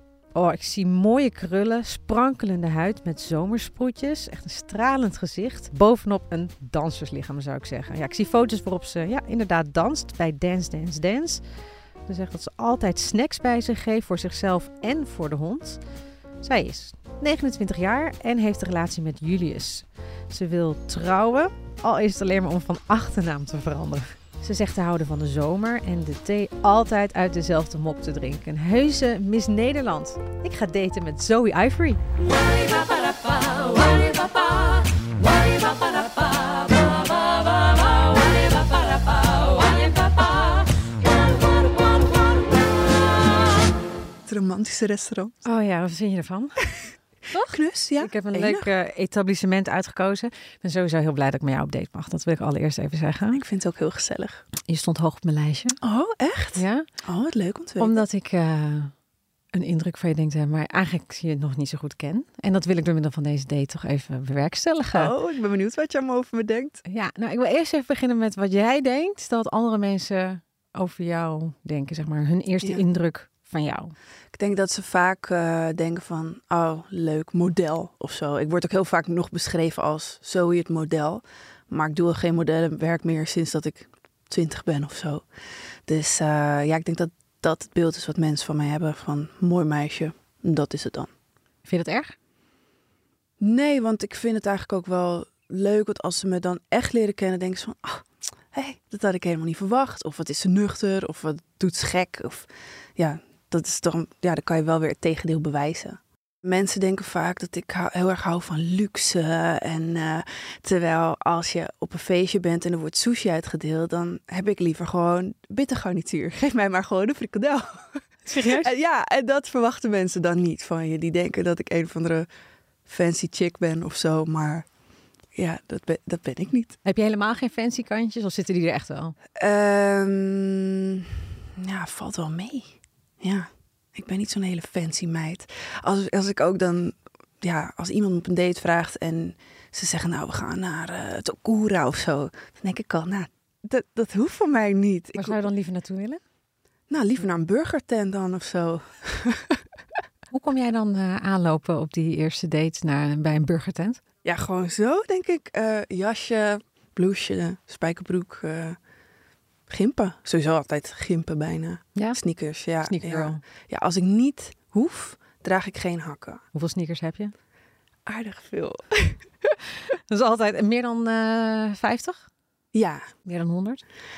Oh, ik zie mooie krullen, sprankelende huid met zomersproetjes. Echt een stralend gezicht. Bovenop een danserslichaam, zou ik zeggen. Ja, ik zie foto's waarop ze ja, inderdaad danst bij Dance Dance Dance. Ze zegt dat ze altijd snacks bij zich geeft voor zichzelf en voor de hond. Zij is 29 jaar en heeft een relatie met Julius. Ze wil trouwen, al is het alleen maar om van achternaam te veranderen. Ze zegt te houden van de zomer en de thee altijd uit dezelfde mok te drinken. Een heuse Miss Nederland. Ik ga daten met Zoe Ivory. Het romantische restaurant. Oh ja, wat vind je ervan? Toch? Knus, ja. Ik heb een Enig. leuk eh, etablissement uitgekozen. Ik ben sowieso heel blij dat ik met jou op date mag. Dat wil ik allereerst even zeggen. Ik vind het ook heel gezellig. Je stond hoog op mijn lijstje. Oh, echt? Ja, Oh, wat leuk om te weten. omdat ik eh, een indruk van je denk te hebben, maar eigenlijk je het nog niet zo goed ken. En dat wil ik door middel van deze date toch even bewerkstelligen. Oh, ik ben benieuwd wat je allemaal over me denkt. Ja, nou, ik wil eerst even beginnen met wat jij denkt dat andere mensen over jou denken, zeg maar, hun eerste Ja. indruk van jou. Ik denk dat ze vaak eh, denken van, oh, leuk, model of zo. Ik word ook heel vaak nog beschreven als Zoe het model. Maar ik doe al geen modellenwerk meer sinds dat ik twintig ben of zo. Dus eh, ja, ik denk dat dat het beeld is wat mensen van mij hebben. Van, mooi meisje, dat is het dan. Vind je dat erg? Nee, want ik vind het eigenlijk ook wel leuk. Want als ze me dan echt leren kennen, denken ze van... Ah, hé, dat had ik helemaal niet verwacht. Of wat is ze nuchter? Of wat doet ze gek? Of ja, dat is dan, ja, dan kan je wel weer het tegendeel bewijzen. Mensen denken vaak dat ik heel erg hou van luxe. En eh, terwijl als je op een feestje bent en er wordt sushi uitgedeeld... dan heb ik liever gewoon bittergarnituur. Geef mij maar gewoon een frikandel. Serieus? En ja, en dat verwachten mensen dan niet van je. Die denken dat ik een of andere fancy chick ben of zo. Maar ja, dat ben, dat ben ik niet. Heb je helemaal geen fancy kantjes of zitten die er echt wel? Ehm, ja, valt wel mee. Ja, ik ben niet zo'n hele fancy meid. Als, als ik ook dan, ja, als iemand op een date vraagt en ze zeggen, nou, we gaan naar eh Tokura of zo. Dan denk ik al, nou, dat, dat hoeft voor mij niet. Waar Ik, zou je dan liever naartoe willen? nou, liever naar een burgertent dan of zo. Hoe kom jij dan eh, aanlopen op die eerste date naar, bij een burgertent? Ja, gewoon zo, denk ik. Eh, jasje, blouseje, spijkerbroek, gimpen. Sowieso altijd gimpen bijna. Ja, Sneakers, ja. sneaker ja. als ik niet hoef, draag ik geen hakken. Hoeveel sneakers heb je? Aardig veel. Dat is altijd meer dan eh 50? Ja, Meer dan 100?